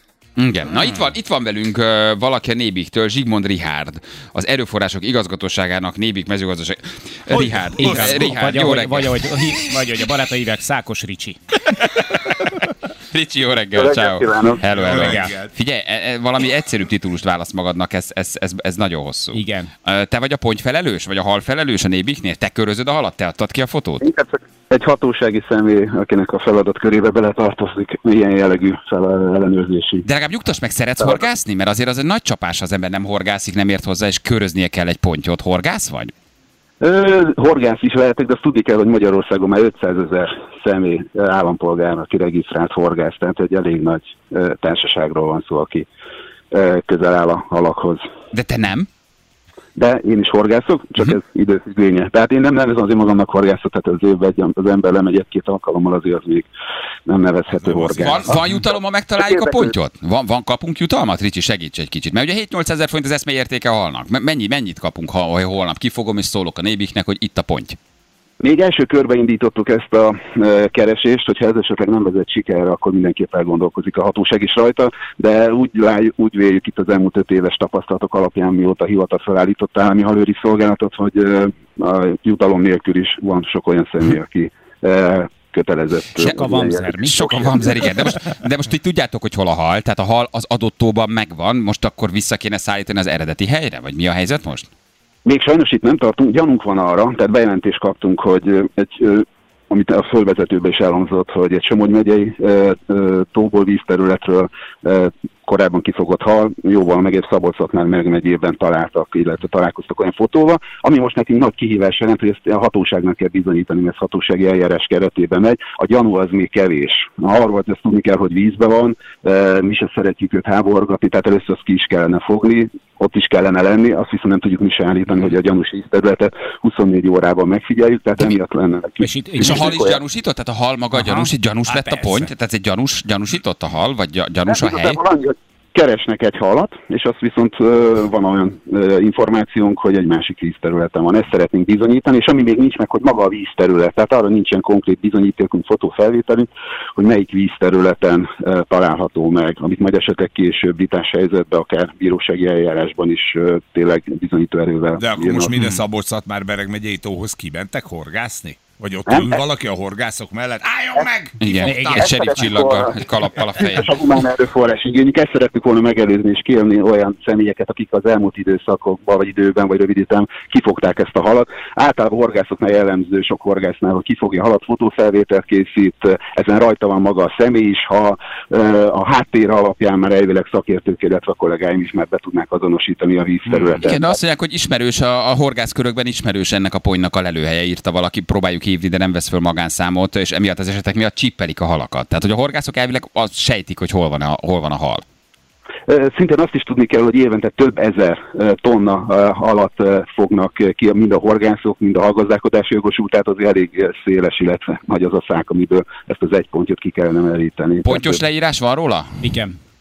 Igen. Na itt van, itt van velünk ö, valaki a Nébiktől, Zsigmond Rihárd, az Erőforrások Igazgatóságának Nébik mezőgazdaság. Rihárd, Inkább. Rihárd, vagy, Rihárd, jó ahogy, reggelt. vagy, ahogy, vagy ahogy a barátai hívják, Szákos Ricsi. Ricsi, jó reggel, Jó reggelt ciao. kívánok. Hello, hello. Jó Reggelt. reggelt. Figyelj, e- e- valami egyszerűbb titulust válasz magadnak, ez, ez, ez, ez nagyon hosszú. Igen. Ö, Te vagy a pontyfelelős, vagy a halfelelős a nébiknél? Te körözöd a halat, te adtad ki a fotót? Inkább csak egy hatósági személy, akinek a feladat körébe beletartozik ilyen jellegű fel- ellenőrzési. De legalább nyugtass meg, szeretsz horgászni? Mert azért az egy nagy csapás, ha az ember nem horgászik, nem ért hozzá, és köröznie kell egy pontyot. Horgász vagy? Ö, horgász is lehetek, de azt tudni kell, hogy Magyarországon már 500 ezer személy ö, állampolgárnak aki regisztrált horgász, tehát egy elég nagy ö, társaságról van szó, aki ö, közel áll a halakhoz. De te nem? De én is horgászok, csak ez időfüggvénye. Tehát én nem nevezem azért magamnak horgászat, tehát az évben egy- az ember lemegy egy-két alkalommal, azért az még nem nevezhető Nem az horgász. Van, van jutalom, ha megtaláljuk a Érdeklő. pontyot? Van, van kapunk jutalmat? Ricsi, segíts egy kicsit. Mert ugye 7-8 ezer forint az eszmei értéke halnak. Me- Mennyi, mennyit kapunk, ha, ha holnap kifogom és szólok a nébiknek, hogy itt a ponty? Még első körbe indítottuk ezt a e, keresést, hogyha ez esetleg nem vezet sikerre, akkor mindenképp elgondolkozik a hatóság is rajta, de úgy, láj, úgy véljük itt az elmúlt öt éves tapasztalatok alapján, mióta hivatal felállított állami halőri szolgálatot, hogy e, a jutalom nélkül is van sok olyan személy, aki e, kötelezett. e, Csak a ilyen vamzer, mi? Sokan van, Zer, igen. De most, de most ti tudjátok, hogy hol a hal, tehát a hal az adott tóban megvan, most akkor vissza kéne szállítani az eredeti helyre? Vagy mi a helyzet most? Még sajnos itt nem tartunk, gyanunk van arra, tehát bejelentést kaptunk, hogy ö, egy, ö, amit a fölvezetőben is elhangzott, hogy egy Somogy megyei ö, ö, tóból vízterületről ö, korábban kifogott hal, jóval megébb Szabolcsatnál meg megyében találtak, illetve találkoztak olyan fotóval, ami most nekünk nagy kihívás jelent, hogy ezt a hatóságnak kell bizonyítani, mert ez hatósági eljárás keretében megy. A gyanú az még kevés. A harvat ezt tudni kell, hogy vízbe van, e, mi se szeretjük őt háborgatni, tehát először azt ki is kellene fogni, ott is kellene lenni, azt viszont nem tudjuk mi se állítani, hogy a gyanús területet 24 órában megfigyeljük, tehát emiatt lenne És itt, És a hal is Olyan. gyanúsított? Tehát a hal maga Aha. gyanúsít, gyanús Hát lett a persze. pont? Tehát egy gyanús, gyanúsított a hal, vagy gya- gyanús a Hát hely? igazából annyi, hogy keresnek egy halat, és azt viszont ö, van olyan ö, információnk, hogy egy másik vízterületen van. Ezt szeretnénk bizonyítani, és ami még nincs meg, hogy maga a vízterület. Tehát arra nincsen konkrét bizonyítékunk, fotófelvételünk, hogy melyik vízterületen ö, található meg, amit majd esetleg később vitás helyzetben, akár bírósági eljárásban is ö, tényleg bizonyító erővel. De akkor bírnak. most minden szabolcs már Bereg megyei tóhoz kimentek horgászni? Vagy ott Nem. ül valaki a horgászok mellett? Álljon meg! Igen, Igen. egy serik csillaggal, egy kalappal a Biztos fején. a humán erőforrás igényük. Ezt szerettük volna megelőzni és kijelni olyan személyeket, akik az elmúlt időszakokban, vagy időben, vagy rövid időben kifogták ezt a halat. Általában horgászoknál jellemző sok horgásznál, hogy kifogja a halat, fotófelvételt készít, ezen rajta van maga a személy is, ha ö, a háttér alapján már elvileg szakértők, illetve a kollégáim is már be tudnák azonosítani a vízterületet. Igen, de azt mondják, hogy ismerős, a, a horgászkörökben ismerős ennek a ponynak a lelőhelye, írta valaki, próbáljuk hívni, de nem vesz föl magánszámot, és emiatt az esetek miatt csippelik a halakat. Tehát, hogy a horgászok elvileg azt sejtik, hogy hol van a, hol van a hal. Ö, Szintén azt is tudni kell, hogy évente több ezer ö, tonna ö, alatt ö, fognak ö, ki mind a horgászok, mind a hallgazdálkodási jogosult, tehát az elég ö, széles, illetve nagy az a szák, amiből ezt az egy pontjot ki kellene meríteni. Pontyos Tehát, leírás van róla? Igen.